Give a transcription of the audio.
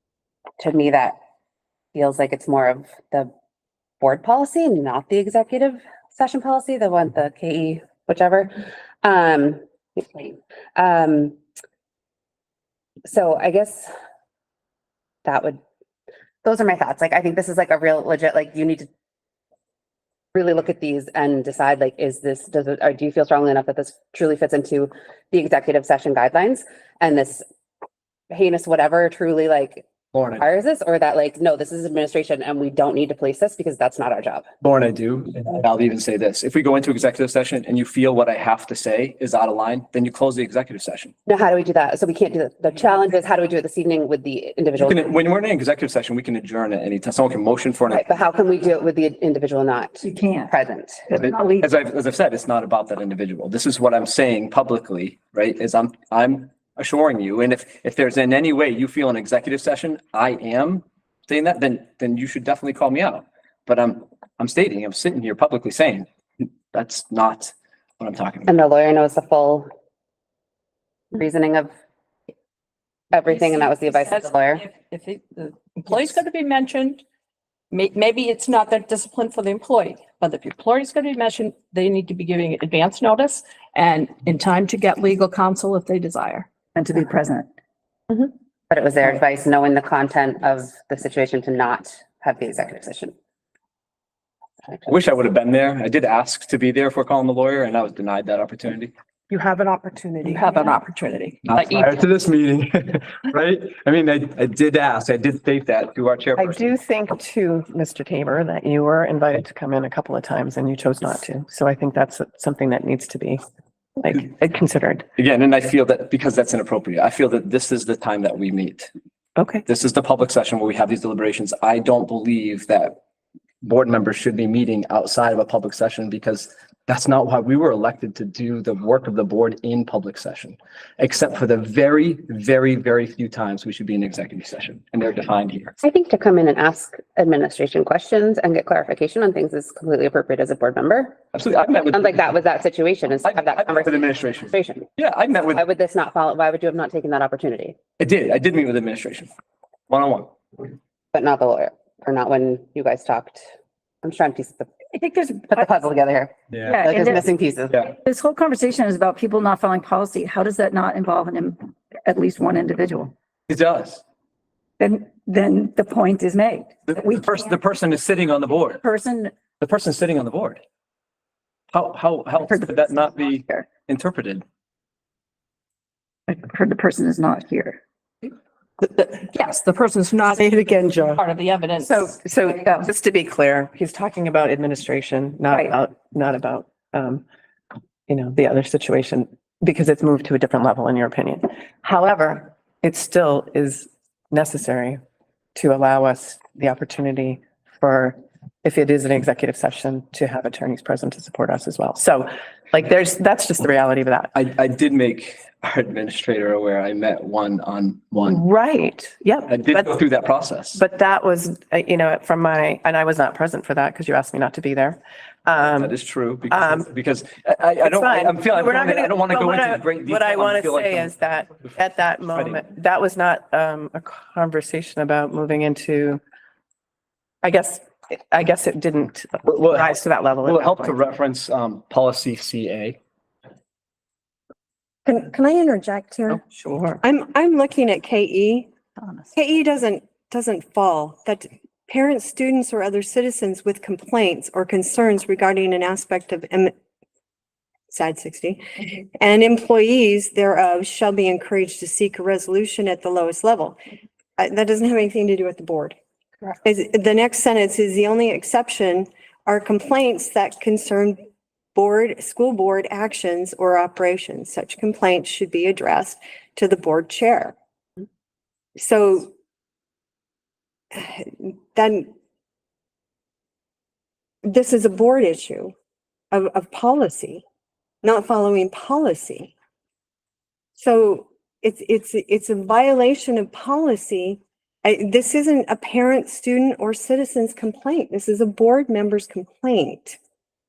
To me, that feels like it's more of the board policy, not the executive session policy, the one, the KE, whichever. Um, um, so I guess that would, those are my thoughts. Like, I think this is like a real legit, like you need to really look at these and decide like, is this, does it, or do you feel strongly enough that this truly fits into the executive session guidelines? And this heinous whatever truly like Lauren, I- requires this, or that like, no, this is administration and we don't need to police this because that's not our job. Lauren, I do, and I'll even say this, if we go into executive session and you feel what I have to say is out of line, then you close the executive session. Now, how do we do that? So we can't do that. The challenge is how do we do it this evening with the You individual? can- When we're in an executive session, we can adjourn at any time, someone can motion for an. Right, but how can we do it with the individual not You can't. present? As I've, as I've said, it's not about that individual, this is what I'm saying publicly, right, is I'm, I'm assuring you, and if, if there's in any way you feel an executive session, I am saying that, then, then you should definitely call me out. But I'm, I'm stating, I'm sitting here publicly saying, that's not what I'm talking about. And the lawyer knows the full reasoning of everything, and that was the advice of the lawyer. If- If it- the employee's going to be mentioned, may, maybe it's not that discipline for the employee, but if the employee's going to be mentioned, they need to be giving advance notice and in time to get legal counsel if they desire. and to be present. But it was their advice, knowing the content of the situation to not have the executive session. I wish I would have been there. I did ask to be there for calling the lawyer and I was denied that opportunity. You have an opportunity. You have an opportunity. Not But you- prior to this meeting, right? I mean, I, I did ask, I did state that to our I chairperson. do think too, Mr. Tabor, that you were invited to come in a couple of times and you chose not to. So I think that's something that needs to be like considered. Again, and I feel that because that's inappropriate, I feel that this is the time that we meet. Okay. This is the public session where we have these deliberations. I don't believe that board members should be meeting outside of a public session because that's not why we were elected to do the work of the board in public session, except for the very, very, very few times we should be in executive session and they're defined here. I think to come in and ask administration questions and get clarification on things is completely appropriate as a board member. Absolutely. I've met with. Sounds like that was that situation, is to I- have I that met with conversation. administration. Yeah, I met with, Why would this not follow, why would you have not taken that opportunity, I did, I did meet with administration, one on one. but not the lawyer, or not when you guys talked? I'm just trying to piece the, I think there's, put the puzzle together here. Yeah. yeah, Like and there's there- missing pieces. Yeah. this whole conversation is about people not following policy. How does that not involve an, im- at least one individual? It does. Then, then the point is made. The, But we the person, can't- the person is sitting on the board. Person. The person's sitting on the board. How, how, how heard the could that person not is be here. interpreted? I heard the person is not here. Yes, the person's not. Say it again, John. Part of the evidence. So, so you go. just to be clear, he's talking about administration, not Right. about, not about, um, you know, the other situation, because it's moved to a different level in your opinion. However, it still is necessary to allow us the opportunity for, if it is an executive session, to have attorneys present to support us as well. So like there's, that's just the reality of that. I, I did make our administrator aware. I met one on one. Right, yep. I did But- go through that process. But that was, uh, you know, from my, and I was not present for that because you asked me not to be there. Um, That is true um, because, because I- I, I don't, I- fine. I'm feeling, We're not I gonna- don't want to but go what I- into great detail. What I and want to feel like say I'm- is that at that Fighting. moment, that was not um, a conversation about moving into, I guess, I guess it didn't Well, it rise to that level. at Will it that help to point. reference, um, policy CA? Can, can I interject here? Sure. I'm, I'm looking at KE. Honest. KE E doesn't, doesn't fall. That parents, students, or other citizens with complaints or concerns regarding an aspect of M- sad sixty, and employees thereof shall be encouraged to seek a resolution at the lowest level. Uh, that doesn't have anything to do with the board. Correct. Is, the next sentence is the only exception are complaints that concern board, school board actions or operations. Such complaints should be addressed to the board chair. So then this is a board issue of, of policy, not following policy. So it's, it's, it's a violation of policy. I- This isn't a parent, student, or citizen's complaint. This is a board member's complaint.